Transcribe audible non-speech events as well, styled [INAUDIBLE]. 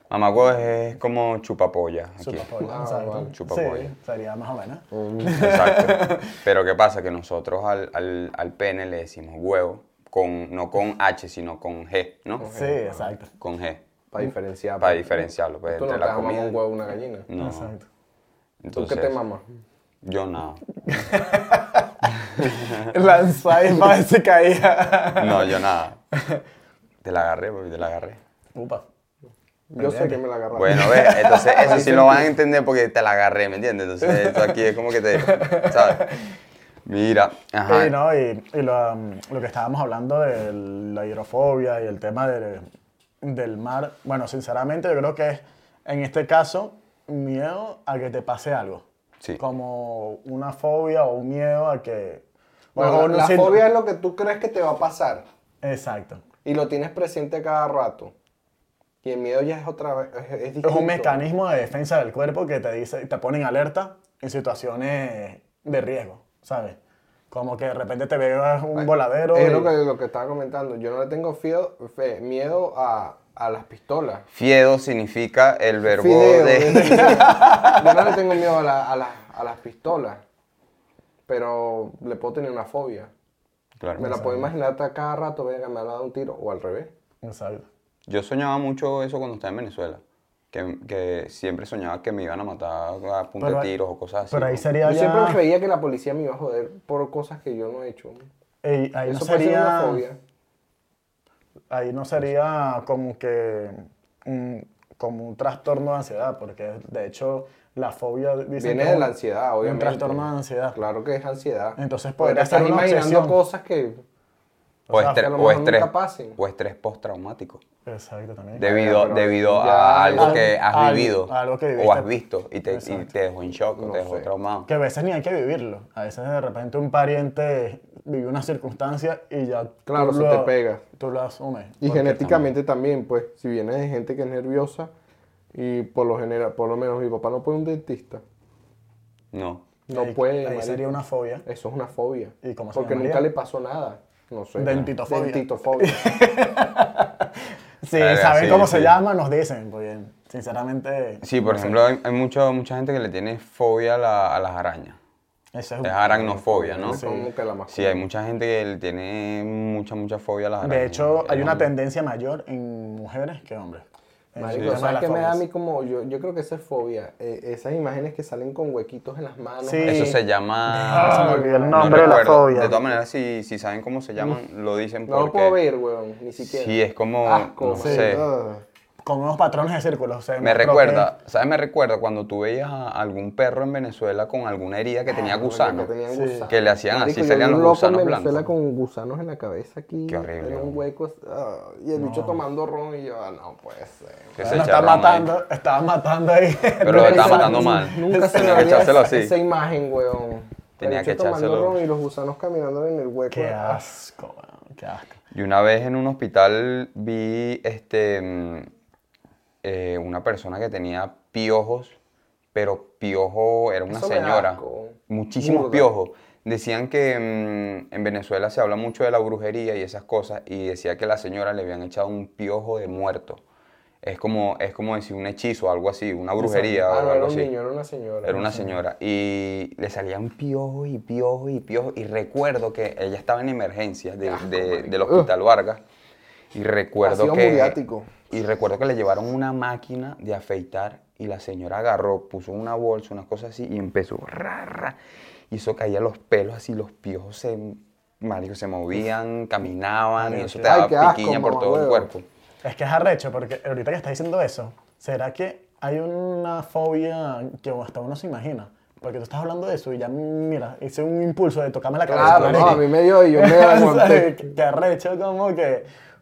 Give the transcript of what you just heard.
Mamagüevo es como chupapolla aquí. Chupapolla, Ah, exacto. vale. Chupapolla. Sí, sería más o menos. Exacto. [LAUGHS] Pero ¿qué pasa? Que nosotros al, al, al pene le decimos huevo, con, no con H, sino con G, ¿no? Sí, exacto. Con G, Para diferenciar. para pues. diferenciarlo. Pues, Tú no entre te la has mamado comida. un huevo, una gallina. No. Exacto. [LAUGHS] ¿Tú Entonces, qué te mamas? Yo nada. Lanzó ahí [LAUGHS] para ver si caía. No, yo [LAUGHS] nada. Te la agarré, papi, te la agarré. Upa. Yo sé que me la agarraste. Bueno, ve, entonces eso [LAUGHS] sí lo van a entender porque te la agarré, ¿me entiendes? Entonces esto aquí es como que te, ¿sabes? Mira, Y, ajá, no, y, y lo, um, lo que estábamos hablando de la hidrofobia y el tema de- del mar, bueno, sinceramente yo creo que es, en este caso, miedo a que te pase algo. Sí. Como una fobia o un miedo a que... o- Bueno, la, o no la sé- fobia es lo que tú crees que te va a pasar Exacto. y lo tienes presente cada rato. Y el miedo ya es otra vez, es, es distinto. Es un mecanismo de defensa del cuerpo que te dice, te pone en alerta en situaciones de riesgo, ¿sabes? Como que de repente te veas un voladero. Es y- lo que, lo que estaba comentando. Yo no le tengo fiedo- fe- miedo a, a las pistolas. fiedo significa el verbo Fideo, de... es- Yo no le tengo miedo a, la- a las- a las pistolas, pero le puedo tener una fobia. [LAUGHS] Claro. Me la puedo imaginar hasta cada rato, venga, me han dado un tiro o al revés. Exacto. Yo soñaba mucho eso cuando estaba en Venezuela. Que, que siempre soñaba que me iban a matar a punta Pero de ahí- tiros o cosas así. Pero ahí ¿no? sería Yo ya... siempre creía que la policía me iba a joder por cosas que yo no he hecho. Ey, ahí Eso no puede ser una sería, fobia. ahí no sería como que un, como un trastorno de ansiedad, porque de hecho la fobia Viene dicen que es de un- la ansiedad, obviamente. Un trastorno de ansiedad. Claro que es ansiedad. Entonces Porque podría te ser estás una imaginando obsesión. cosas que O, O sea, estre- que a lo o mejor estrés, nunca pasen. o estrés postraumático. Exacto también. Debido, pero debido ya- a algo Al- que has algo- vivido algo que o viviste. has visto y te, y Exacto. te dejó en shock o No te dejó sé. traumado. Que a veces ni hay que vivirlo. A veces de repente un pariente vivió una circunstancia y ya tú Claro, se te pega. Tú lo asumes. Y Porque genéticamente también, pues, si viene de gente que es nerviosa y por lo general, por lo menos mi papá no puede un dentista. No. No Ahí- puede. Ahí marico. sería una fobia. Eso es una fobia. ¿Y cómo se Porque llamaría? nunca le pasó nada. No sé. Dentitofobia. [LAUGHS] Dentitofobia. Sí, Verga, Eh, saben sí, cómo sí. se llama, nos dicen. Porque sinceramente, Sí, por ejemplo, hay, hay mucha, mucha gente que le tiene fobia a, la- a las arañas. eso es Es aracnofobia, ¿no? Es como que la más Sí, hay mucha gente que le tiene mucha, mucha fobia a las arañas. De hecho, hay Es una un- tendencia mayor en mujeres que hombres. En el Marico, tema de ¿sabes las qué me da a fobias. mí como? Yo, yo creo que esa es fobia. Eh, esas imágenes que salen con huequitos en las manos. Sí. Eso se Ah, Se me llama... olvidó el No nombre de la recuerdo. fobia. De todas maneras, si, si saben cómo se llaman, lo dicen No lo porque... puedo ver, weón, ni siquiera. Sí, es como... Asco, no sí, sé. ah. Con unos patrones de círculos. se Me demostró recuerda, ¿sabes? Me recuerda cuando tú veías a algún perro en Venezuela con alguna herida Ah, que tenía gusano. Que tenían Sí. gusanos. Que le hacían así, Marico, yo salían vi un los loco gusanos en Venezuela blancos. con gusanos en la cabeza aquí. Qué horrible, En un weón. hueco. ah, y el bicho tomando ron y yo, ah, no puede ser. Que que se lo está echaron ahí. matando, estaba matando ahí. Pero lo está Nunca- matando mal. Nunca se me Tenía que olvida echárselo esa, así. esa imagen, weón. Tenía el que bicho tomando echárselo. ron y los gusanos caminando en el hueco. Qué Ah, asco, weón, qué asco. Y una vez en un hospital vi este mm, eh, una persona que tenía piojos, pero piojo era una Eso me da señora. asco. Muchísimos Burda. piojos. Decían que mm, en Venezuela se habla mucho de la brujería y esas cosas, y decía que la señora le habían echado un piojo de muerto. Es como, es como decir un hechizo, algo así, una brujería Ah, o no algo era un así. niño, era una señora. Era una señora. Y le salían piojos y piojos y piojos. Y recuerdo que ella estaba en emergencias de- de- del Hospital Vargas. Y recuerdo Ah, Ácido que. muriático. Y recuerdo que le llevaron una máquina de afeitar. Y la señora agarró, puso una bolsa, una cosa así, y empezó. Ra, ra, y eso caía los pelos así, los piojos se. marico, se movían, caminaban, y eso te Ay, daba qué asco, piquiña por todo el mamahuevo. cuerpo. Es que es arrecho, porque ahorita que estás diciendo eso, ¿será que hay una fobia que hasta uno se imagina? Porque tú estás hablando de eso y ya, mira, hice un impulso de tocarme la cabeza. Claro, no, a mí me dio y [LAUGHS] yo me ¿Sabes? desmonté. Qué arrecho, como que